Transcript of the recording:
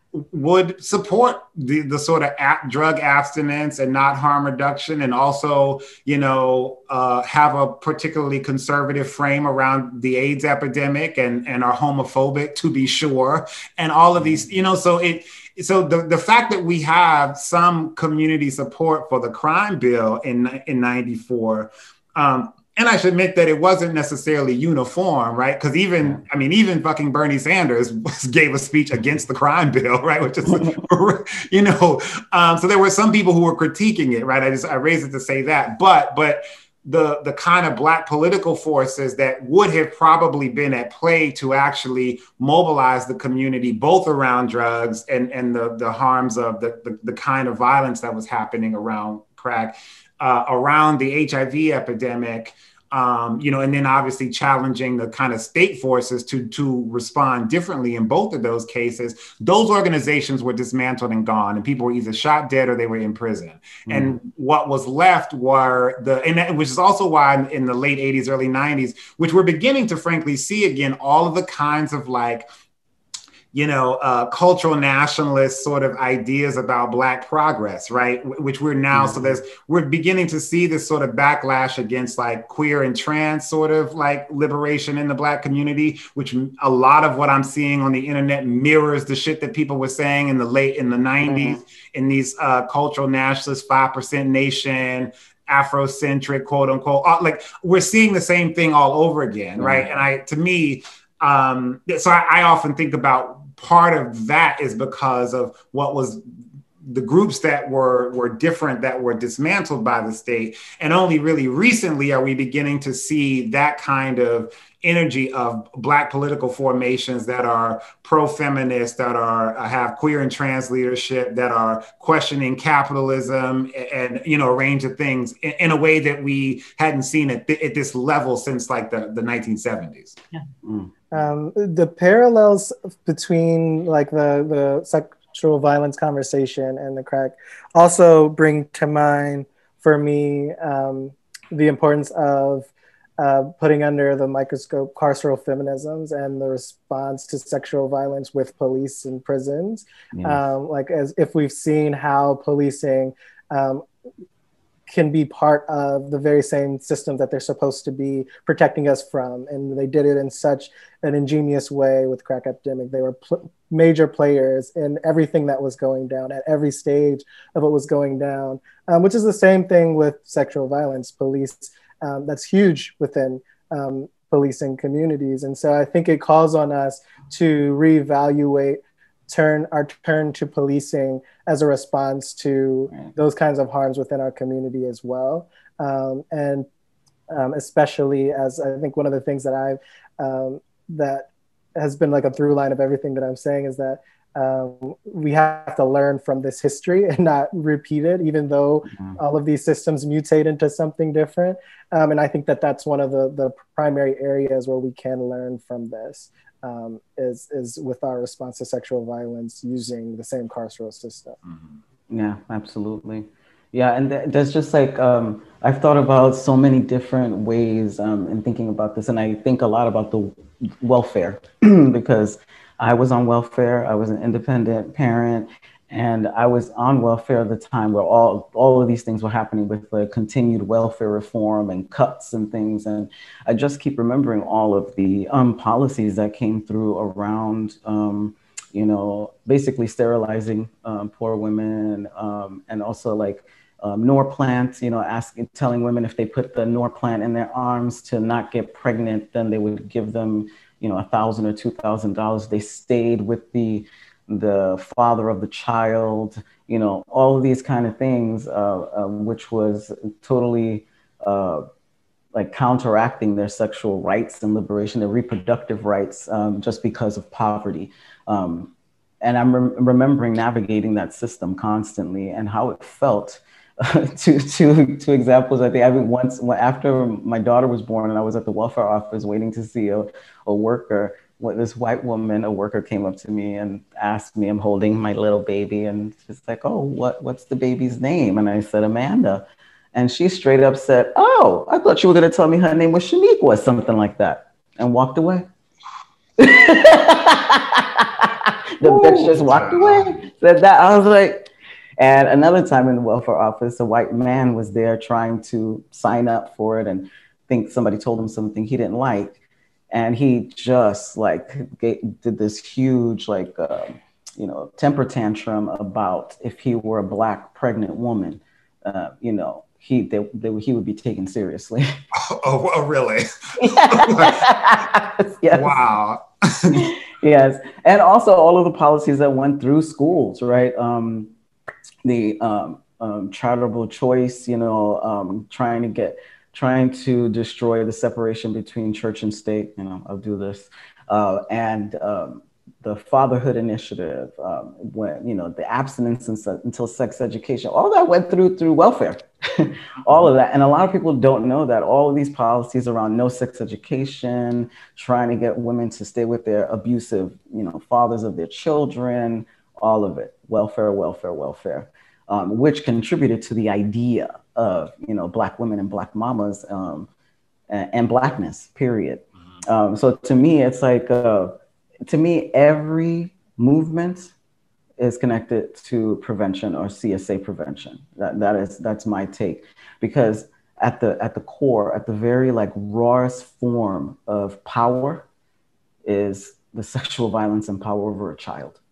would support the, the sort of drug abstinence and not harm reduction and also you know uh, have a particularly conservative frame around the aids epidemic and, and are homophobic to be sure and all of these you know so it so the, the fact that we have some community support for the crime bill in in 94 um, and I should admit that it wasn't necessarily uniform, right? Because even, I mean, even fucking Bernie Sanders gave a speech against the crime bill, right? Which is, you know, um, so there were some people who were critiquing it, right? I just I raised it to say that, but but the the kind of black political forces that would have probably been at play to actually mobilize the community, both around drugs and and the the harms of the the, the kind of violence that was happening around crack uh, around the HIV epidemic, um, you know, and then obviously challenging the kind of state forces to to respond differently in both of those cases. Those organizations were dismantled and gone, and people were either shot dead or they were in prison. Mm. And what was left were the, and that, which is also why in the late '80s, early '90s, which we're beginning to frankly see again, all of the kinds of like you know, uh, cultural nationalist sort of ideas about Black progress, right? Which we're now, mm-hmm. so there's, we're beginning to see this sort of backlash against like queer and trans sort of like liberation in the Black community, which a lot of what I'm seeing on the internet mirrors the shit that people were saying in the late, in the 90s, mm-hmm. in these uh, cultural nationalist 5% nation, Afrocentric, quote unquote. Uh, like we're seeing the same thing all over again, mm-hmm. right? And I, to me, um, so I, I often think about part of that is because of what was the groups that were were different that were dismantled by the state. And only really recently are we beginning to see that kind of energy of black political formations that are pro-feminist that are uh, have queer and trans leadership that are questioning capitalism and, and you know a range of things in, in, a way that we hadn't seen at, th- at this level since like the, the 1970s yeah. Mm. Um, the parallels between like the the sexual violence conversation and the crack also bring to mind for me um, the importance of uh, putting under the microscope carceral feminisms and the response to sexual violence with police and prisons. Um, like as if we've seen how policing um, can be part of the very same system that they're supposed to be protecting us from. And they did it in such an ingenious way with crack epidemic. They were pl- major players in everything that was going down at every stage of what was going down, um, which is the same thing with sexual violence. Police, um, that's huge within um, policing communities. And so I think it calls on us to reevaluate turn our turn to policing as a response to right. those kinds of harms within our community as well. Um, and um, especially as I think one of the things that I've um, that has been like a through line of everything that I'm saying is that um, we have to learn from this history and not repeat it, even though mm-hmm. all of these systems mutate into something different. Um, and I think that that's one of the, the primary areas where we can learn from this um, is is with our response to sexual violence using the same carceral system. Mm-hmm. Yeah, absolutely. Yeah, and th- there's just like um, I've thought about so many different ways um, in thinking about this, and I think a lot about the welfare because I was on welfare. I was an independent parent, and I was on welfare at the time where all, all of these things were happening with the continued welfare reform and cuts and things. And I just keep remembering all of the um, policies that came through around, um, you know, basically sterilizing um, poor women um, and also like um, Norplant, you know, asking, telling women if they put the Norplant in their arms to not get pregnant, then they would give them, you know, a thousand or two thousand dollars. They stayed with the the father of the child, you know, all of these kind of things, uh, um, which was totally uh, like counteracting their sexual rights and liberation, their reproductive rights, um, just because of poverty. Um, and I'm re- remembering navigating that system constantly and how it felt. two, two, two examples. I think I mean, once after my daughter was born, and I was at the welfare office waiting to see a, a worker what this white woman, a worker, came up to me and asked me, I'm holding my little baby, and she's like, "Oh, what what's the baby's name?" And I said, Amanda, and she straight up said, "Oh, I thought you were gonna tell me her name was Shaniqua or something like that," and walked away. the Ooh, bitch just walked away. Said that I was like, and another time in the welfare office, a white man was there trying to sign up for it, and think somebody told him something he didn't like and he just like did this huge like uh, you know temper tantrum about if he were a black pregnant woman uh, you know he they, they, he would be taken seriously. Oh, oh really? Yes. wow. Yes. And also all of the policies that went through schools right? Um, the um, um, charitable choice you know um, trying to get trying to destroy the separation between church and state. You know, I'll do this. Uh, and um, the fatherhood initiative, um, when you know the abstinence until sex education, all that went through through welfare, all of that. And a lot of people don't know that all of these policies around no sex education, trying to get women to stay with their abusive, you know, fathers of their children, all of it, welfare, welfare, welfare, um, which contributed to the idea of you know black women and black mamas um, and, and, blackness period mm-hmm. um, so to me it's like uh, to me every movement is connected to prevention or CSA prevention. That, that is that's my take because at the at the core, at the very like rawest form of power is the sexual violence and power over a child.